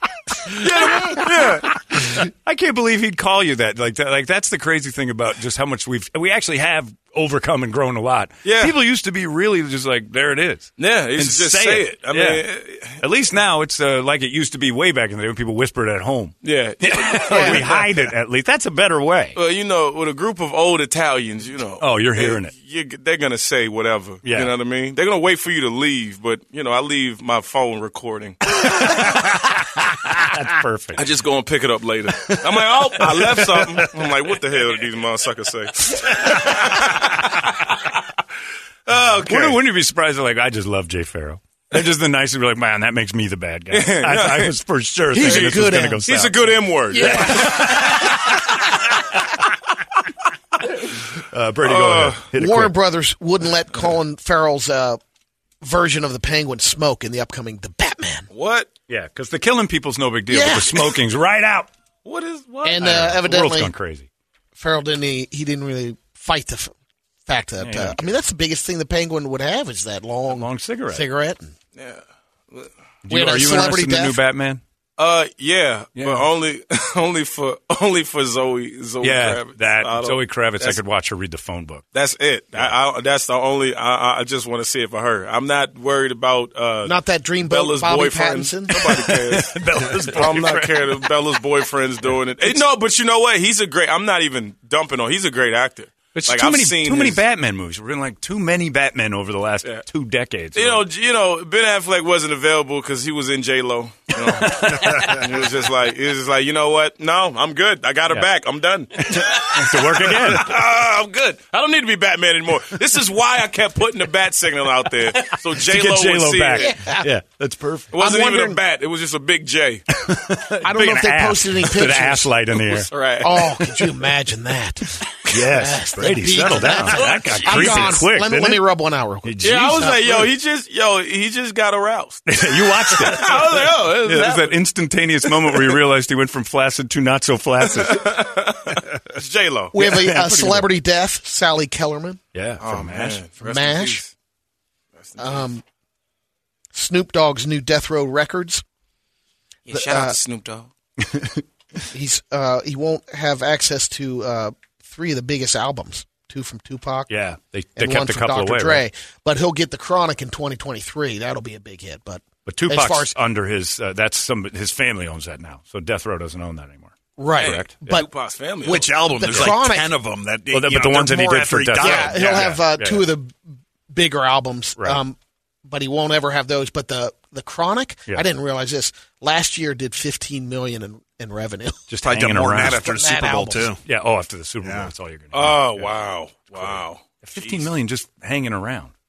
Yeah, the- yeah. I can't believe he'd call you that. Like, that, like that's the crazy thing about just how much we've we actually have overcome and grown a lot. Yeah. People used to be really just like, there it is. Yeah, you should just say it. I mean, Yeah. at least now it's uh, like it used to be way back in the day when people whispered at home. Yeah. Like, we hide it at least. That's a better way. Well, you know, with a group of old Italians, you know. Oh, you're hearing they, it. You, they're gonna say whatever. Yeah. You know what I mean? They're gonna wait for you to leave, but you know, I leave my phone recording. That's perfect. I just go and pick it up later. I'm like, oh, I left something. I'm like, what the hell did these motherfuckers say? okay. Wouldn't, wouldn't you be surprised? if, Like, I just love Jay Farrell. They're just the nicest. We're like, man, that makes me the bad guy. I, I was for sure He's thinking a this was good going to M. go He's He's south. a good M word. uh, Brady, go ahead. Hit it Warner quick. Brothers wouldn't let Colin Farrell's uh, version of the Penguin smoke in the upcoming The Batman. What? Yeah, because the killing people's no big deal, but Yeah. the smoking's right out. What is what? And I don't know. uh, the world's evidently, gone crazy. Farrell didn't. He, he didn't really fight the f- fact that. uh, I mean, that's the biggest thing the Penguin would have is that long, Long cigarette. cigarette. And Do you, We had are a you interested celebrity in the new death. Batman? uh, yeah, Yeah. but only, only for, only for Zoe, Zoe. Yeah, Kravitz. I that don't- Zoe Kravitz. I that's- could watch her read the phone book. That's it. I, I, that's the only. I, I- I just want to see it for her. I'm not worried about uh, Not that dreamboat Bella's Bobby boyfriend. Pattinson. Nobody cares. Bella's I'm not caring if Bella's boyfriend's doing it. Eh, No, but you know what? He's a great. I'm not even dumping on. He's a great actor. It's Like, too I've many seen too many his- Batman movies. We're in like too many Batman over the last two decades. You know, you know, Ben Affleck wasn't available because he was in J Lo. You know? And it was just like it was just like you know what? No, I'm good. I got her Yeah. back. I'm done. Have to work again. Ah, I'm good. I don't need to be Batman anymore. This is why I kept putting the bat signal out there so J Lo Get J would Lo see back. it. Yeah. that's perfect. It wasn't I'm even a wondering- bat. It was just a big J. I don't know if they posted any An ass pictures. light in the air. All right. oh, could you imagine that? Yes, the Brady, beat. settle down. That got I'm creepy gone. quick. let me, didn't let me it? rub one out real quick. Jeez. yeah, I was like, yo, he just, yo, he just got aroused. I you watched it. was like, oh, Yeah, there's that instantaneous moment where you realized he went from flaccid to not so flaccid. that's J Lo. We have a, Oh, a celebrity death, Sally Kellerman. Yeah, from Ash. MASH. Um, Snoop Dogg's new Death Row Records. Yeah, shout uh, out to Snoop Dogg. He's uh, he won't have access to uh, three of the biggest albums, two from Tupac, Yeah, they, they and kept one a from couple Dr. away. Dre. right? But he'll get the Chronic in 2023. That'll be a big hit. But But as Tupac's far as under his. Uh, that's some. His family owns that now, so Death Row doesn't own that anymore. right, Correct. But Tupac's family. Which album? The There's Chronic- like ten of them. That Well, you but the know, ones they're that he more did after for Death Row. yeah, died. he'll yeah, have uh, yeah, two yeah. of the bigger albums. Right. Um, but he won't ever have those. But the the Chronic, Yeah. I didn't realize this. Last year did 15 million in, in revenue. Just Probably hanging done more than around. that after the From that Super Bowl album. too. yeah. Oh, after the Super Bowl, Yeah. that's all you're gonna. Oh, do. wow. Wow. Yeah. Fifteen million just hanging around.